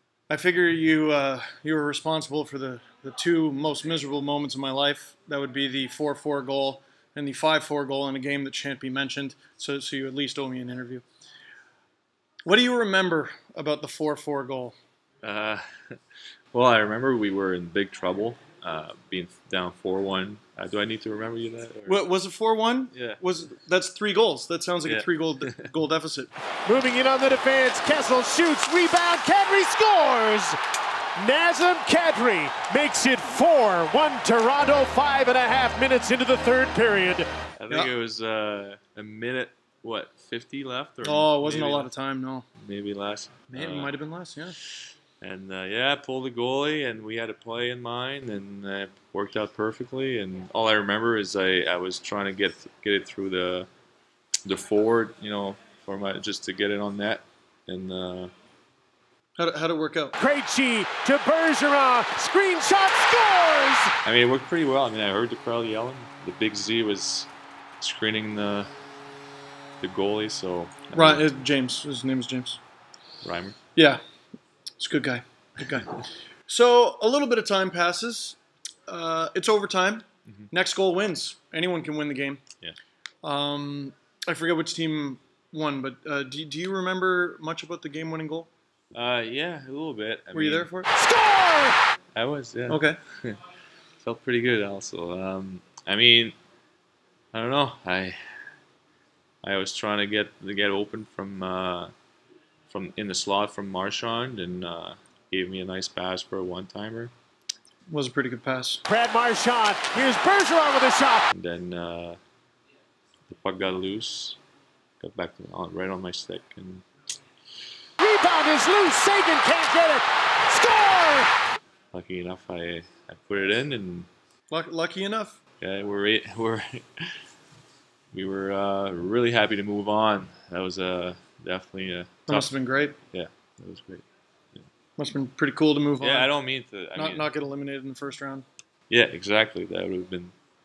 I figure you uh, you were responsible for the, the two most miserable moments of my life. That would be the 4 4 goal and the 5 4 goal in a game that shan't be mentioned. So, so you at least owe me an interview. What do you remember about the 4 4 goal? Uh, well, I remember we were in big trouble, uh, being down four one. Uh, do I need to remember you that? or- What, was it 4 1? Yeah. Was That's three goals. That sounds like Yeah. a three goal, goal deficit. Moving in on the defense, Kessel shoots, rebound, Kadri scores! Nazem Kadri makes it 4-1 Toronto, five and a half minutes into the third period. I think Yeah. it was uh, a minute. What, fifty left? Or Oh, it wasn't a maybe- lot of time, no. Maybe less. Maybe it Uh, might have been less, yeah. And uh, yeah, pulled the goalie, and we had a play in mind, and uh, it worked out perfectly. And all I remember is I, I was trying to get get it through the the forward, you know, for my just to get it on net. And uh, How'd, it- how'd it work out? Krejci to Bergeron, screenshot scores! I mean, it worked pretty well. I mean, I heard the crowd yelling. The big Z was screening the the goalie, so I Right, uh, James. His name is James. Reimer. Yeah, he's a good guy. Good guy. so a little bit of time passes. Uh, it's overtime. Mhm. Next goal wins. Anyone can win the game. Yeah. Um, I forget which team won, but uh, do, do you remember much about the game-winning goal? Uh, yeah, a little bit. I Were you there for it? Score! I was. Yeah. Okay. felt pretty good also. Um, I mean, I don't know. I I was trying to get to get open from uh, from in the slot from Marchand and uh, gave me a nice pass for a one timer. Was a pretty good pass. Brad Marchand, here's Bergeron with a shot. And then uh, the puck got loose, got back to, on, right on my stick, and Rebound is loose, Sagan can't get it. Score! lucky enough I, I put it in, and Luck, lucky enough. yeah, we're we're we were uh, really happy to move on. That was uh, definitely a That must have been great. Yeah, that was great. Yeah. Must have been pretty cool to move on. Yeah, I don't mean to. I not mean, not get eliminated in the first round. yeah, exactly. That would have been